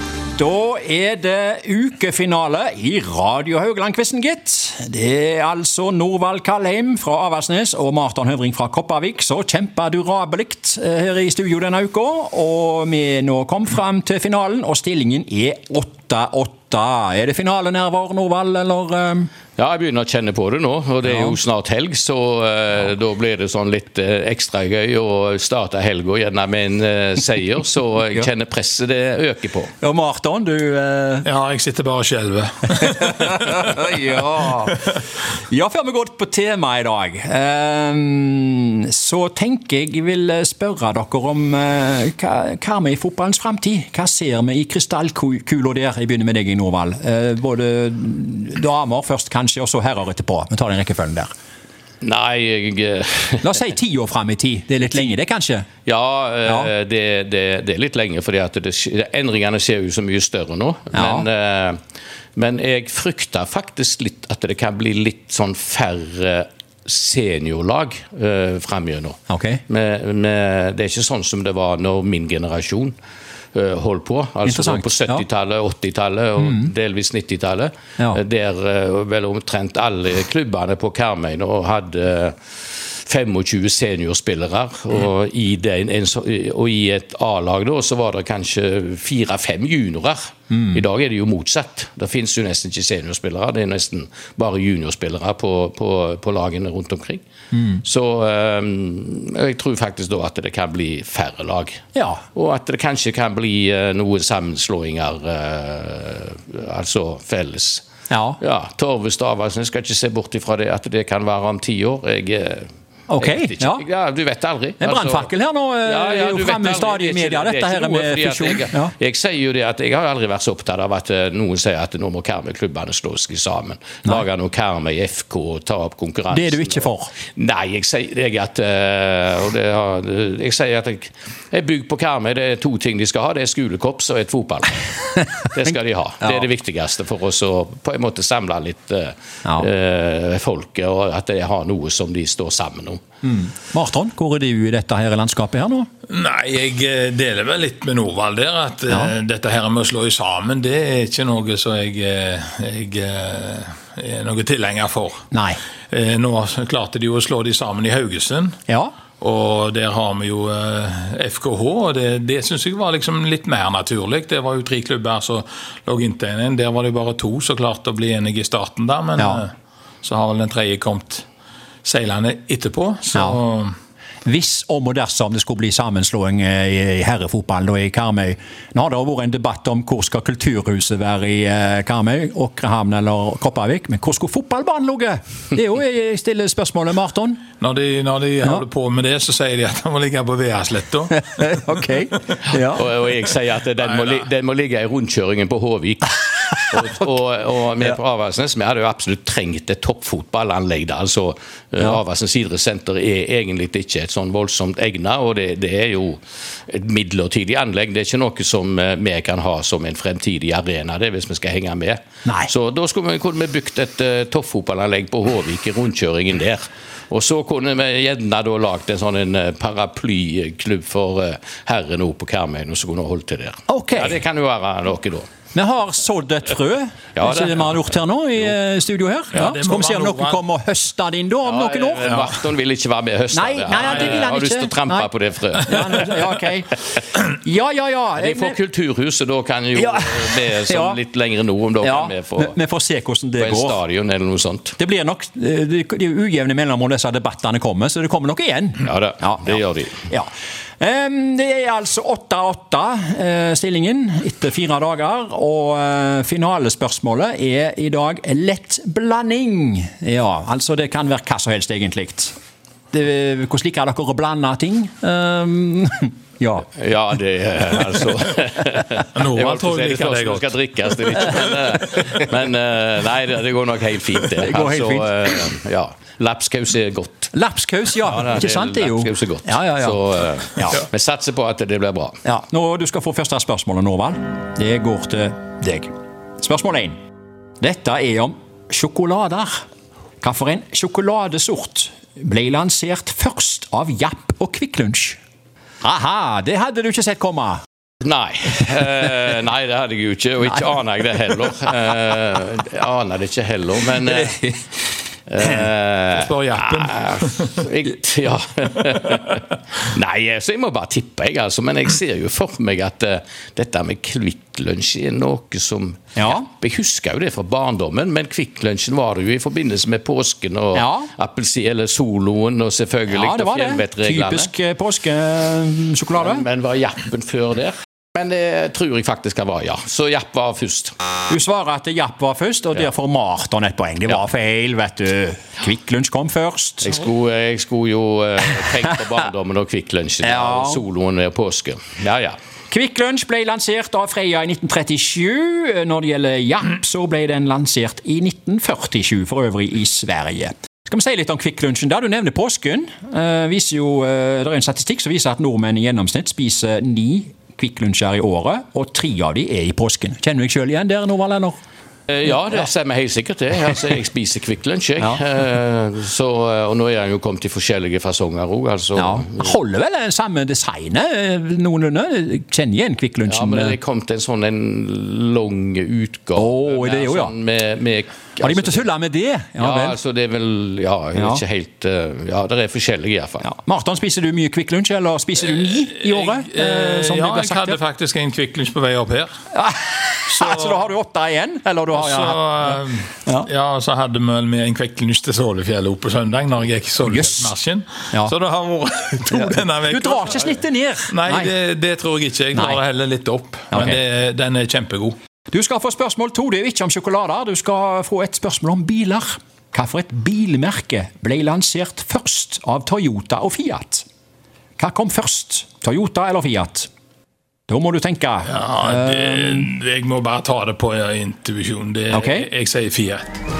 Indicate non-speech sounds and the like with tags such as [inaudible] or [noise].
Da er det ukefinale i Radio Haugland-quizen, gitt. Det er altså Norvald Kalheim fra Aversnes og Marton Høvring fra Kopervik som kjemper durabelig eh, her i studio denne uka. Og vi nå kom fram til finalen, og stillingen er 8-8. Er det finalenerver, Norvald, eller eh, Ja, jeg begynner å kjenne på det nå, og det er jo snart helg, så eh, da blir det sånn litt eh, ekstra gøy å starte helga gjerne med en eh, seier, så [laughs] jeg kjenner presset det øker på. Ja, Marton, du eh, Ja, jeg sitter bare og skjelver. ja. ja, før vi går på temaet i dag, ehm, så tenker jeg jeg vil eh, spørre dere om eh, hva, hva med i fotballens framtid? Hva ser vi i krystallkula der? Jeg begynner med deg, Norvald. Eh, både damer først, kanskje, og så herrer etterpå. Vi tar den rekkefølgen der. Nei, jeg eh, [laughs] La oss si ti år fram i tid. Det er litt lenge, det, kanskje? Ja, eh, Ja. Det, det, det er litt lenge, fordi at det, sk- endringene ser jo så mye større nå. Ja. Men, eh, men jeg frykter faktisk litt at det kan bli litt sånn færre seniorlag eh, framgjennom. Ok. Med, med, det er ikke sånn som det var når min generasjon eh, holdt på. Altså Interessant, på 70-tallet, 80-tallet og delvis 90-tallet. Ja. eh, Der eh, vel omtrent alle klubbene på Karmøy nå hadde eh, 25 seniorspillere. Og i, den, en, så- og i et A-lag da, så var det kanskje fire-fem juniorer. I dag er det jo motsatt. Det finnes jo nesten ikke seniorspillere. Det er nesten bare juniorspillere på, på, på lagene rundt omkring. Så eh, jeg tror faktisk da at det kan bli færre lag. Ja. Og at det kanskje kan bli eh, noen sammenslåinger, eh, altså felles. Ja. Ja, Torvestad Avaldsnes skal ikke se bort ifra det at det kan være om ti år. Jeg, eh, Ok, jeg vet ikke. ja. ja. Du vet aldri. En Altså- brannfakkel her nå. eh, Ja, ja, er du jo vet fremme aldri. stadig i Det er ikke- media, det er dette ikke her noe, med fordi at fusjon. Jeg, Ja. jeg sier jo det at jeg har aldri vært så opptatt av at eh, noen sier at nå må Karmøy-klubbene slås i sammen. Lage noe Karmøy FK og ta opp konkurransen. Det er du ikke for? Nei, jeg sier jeg at eh, og det har, Jeg sier at jeg, jeg er bygd på Karmøy. Det er to ting de skal ha. Det er skolekorps og [laughs] et fotballag. Det skal de ha. Det Ja. er det viktigste for oss å på en måte samle litt eh, Ja. eh, folket, og at de har noe som de står sammen om. Mm. Marton, hvor er du i dette her landskapet her nå? Nei, jeg eh, deler vel litt med Norvald der, at eh, dette her med å slå i sammen, det er ikke noe som jeg, eh, jeg eh, er noe tilhenger for. Nei. Eh, Nå klarte de jo å slå de sammen i Haugesund. Ja. Og der har vi jo eh, FKH, og det, det syns jeg var liksom litt mer naturlig. Det var jo tre klubber som lå inntil en. Der var det jo bare to som klarte å bli enige i starten, da, men Ja. eh, så har vel den tredje kommet seilende etterpå. Så Ja. Hvis om og dersom det skulle bli sammenslåing eh, i i herrefotballen og i Karmøy. Nå har det jo vært en debatt om hvor skal kulturhuset være i eh, Karmøy, Åkrehamn eller Kopervik. Men hvor skulle fotballbanen ligge? Det er jo jeg stiller spørsmålet, Marton. når de, når de holder på med det, så sier de at han må ligge på [laughs] Veasletta. [laughs] ok. Ja. Og, og jeg sier at den må, li, den må ligge i rundkjøringen på Håvik. og, og, og vi på Avaldsnes vi hadde jo absolutt trengt et toppfotballanlegg der. altså ja. Avaldsnes idrettssenter er egentlig ikke et sånn voldsomt egnet, og det, det er jo et midlertidig anlegg. Det er ikke noe som eh, vi kan ha som en fremtidig arena, det er hvis vi skal henge med. Nei. Så da skulle vi, kunne vi bygd et uh, toppfotballanlegg på Håvik i rundkjøringen der. Og så kunne vi gjerne da lagd en sånn en eh, paraplyklubb for uh, herren oppe på Karmøyen, og så kunne vi holdt til der. Ok. Ja, det kan jo være noe, da. Vi har sådd et frø, Ja, Er ikke det- det vi har gjort her nå i eh, studio her. Ja, det Så må kan vi se være om noe. noen kommer og høster det inn da om noen år. Ja. Marton vil ikke være med i høst. Nei, nei, ja, det vil han Har lyst til ikke. å trampe Nei. på det frøet. Ja, nå- ja, ok. Ja, ja, ja. [laughs] De får Men- Kulturhuset, da kan jo Ja. eh, vi [laughs] Ja. som litt lengre nord om da Ja, kan vi få vi vi får se hvordan på det en går. stadion eller noe sånt. Det blir nok eh, det det er jo ujevne mellomrom disse debattene kommer, så det kommer nok igjen. Ja da, det gjør de. Ja. Em, Det er altså 8-8-stillingen eh, etter fire dager, og eh, finalespørsmålet er i dag lett blanding. Ja, altså det kan være hva som helst, egentlig. Det- Hvordan liker dere å blande ting? Em, [laughs] ja. Ja, det eh, [laughs] altså Jeg Norvald holdt på å tror si det jeg liker første det som godt. skal drikkes, det er ikke [laughs] men, eh, Men eh, nei, det det går nok helt [laughs] fint, det. Det går helt eh, ja. Lapskaus er godt. Lapskaus, ja. Ja, Ikke sant, det er jo Lapskaus er godt. Ja, ja, ja. Så eh, Ja. vi satser på at det blir bra. Ja, nå, Du skal få første spørsmålet, Norvald. Det går til deg. Spørsmål 1. Dette er om sjokolader. Hvilken sjokoladesort ble lansert først av Japp og Kvikk Lunsj? Aha, det hadde du ikke sett [laughs] komme. Nei. Eh, nei, det hadde jeg jo ikke. Og ikke aner jeg det heller. Eh, jeg aner det ikke heller, men eh, eh, Spør Jappen. Ah, jeg, ja. Nei, så jeg må bare tippe, jeg, altså. Men jeg ser jo for meg at eh, dette med Kvikk Lunsj er noe som Ja. Jeg husker jo det fra barndommen, men Kvikk Lunsjen var det jo i forbindelse med påsken og Ja. appelsin, eller soloen og selvfølgelig Ja, det var det. fjellvettreglene. Typisk eh, påskesjokolade. Men var Jappen før der? Men det tror jeg faktisk han var, ja. Så Japp var først. Du svarer at Japp var først, og der får Marton et poeng. Det var feil, vet du. Kvikk Lunsj kom først. Jeg skulle, jeg skulle jo eh, tenkt på barndommen og Kvikk Lunsjen Ja. og soloen og påsken. Ja, ja. Kvikk Lunsj ble lansert av Freia i 1937. Når det gjelder Japp, så ble den lansert i 1947, for øvrig i Sverige. Skal vi si litt om Kvikk Lunsjen? Da du nevner påsken, eh, viser jo, eh, det er en statistikk som viser at nordmenn i gjennomsnitt spiser ni Kvikk Lunsjer i året, og tre av de er i påsken. Kjenner du deg sjøl igjen der, Norvald? eller? Eh, Ja, det stemmer helt sikkert det. Altså, jeg spiser Kvikk Lunsj, jeg. Ja. Eh, Så, eh, og nå er han jo kommet i forskjellige fasonger òg, altså. Ja, Holder vel det samme designet eh, noenlunde? Kjenner igjen Kvikk Ja, Lunsjen. men eh. det er kommet en sånn en lang utgave. Å, er det med jo, ja. sånn Med, med, altså, Har de begynt å tulle med det? Ja, Ja, vel. altså, det er vel Ja, jeg Ja. er ikke helt eh, Ja, det er forskjellige, iallfall. Ja. Marton, spiser du mye Kvikk Lunsj, eller spiser du ni i året? eh, som ja, det ble jeg sagt hadde her? faktisk en Kvikk Lunsj på vei opp her. [laughs] Så altså, da har du åtte igjen? Eller du har Så, ja, hatt- eh, ja, så hadde vi vel med en Kvikk Lunsj til Sålefjellet opp på søndag når jeg gikk Sålefjellsmarsjen. Ja. Så det har vært to denne Du uka. drar ikke snittet ned! Nei, det, det tror jeg ikke. Jeg drar Nei. det heller litt opp. Ja, ok. Men det, den er kjempegod. Du skal få spørsmål to. Det er jo ikke om sjokolader. Du skal få et spørsmål om biler. Hvilket bilmerke ble lansert først av Toyota og Fiat? Hva kom først? Toyota eller Fiat? Da må du tenke. Ja, det, jeg må bare ta det på intuisjon. Det- Um, Ok. Jeg, jeg sier Fiat.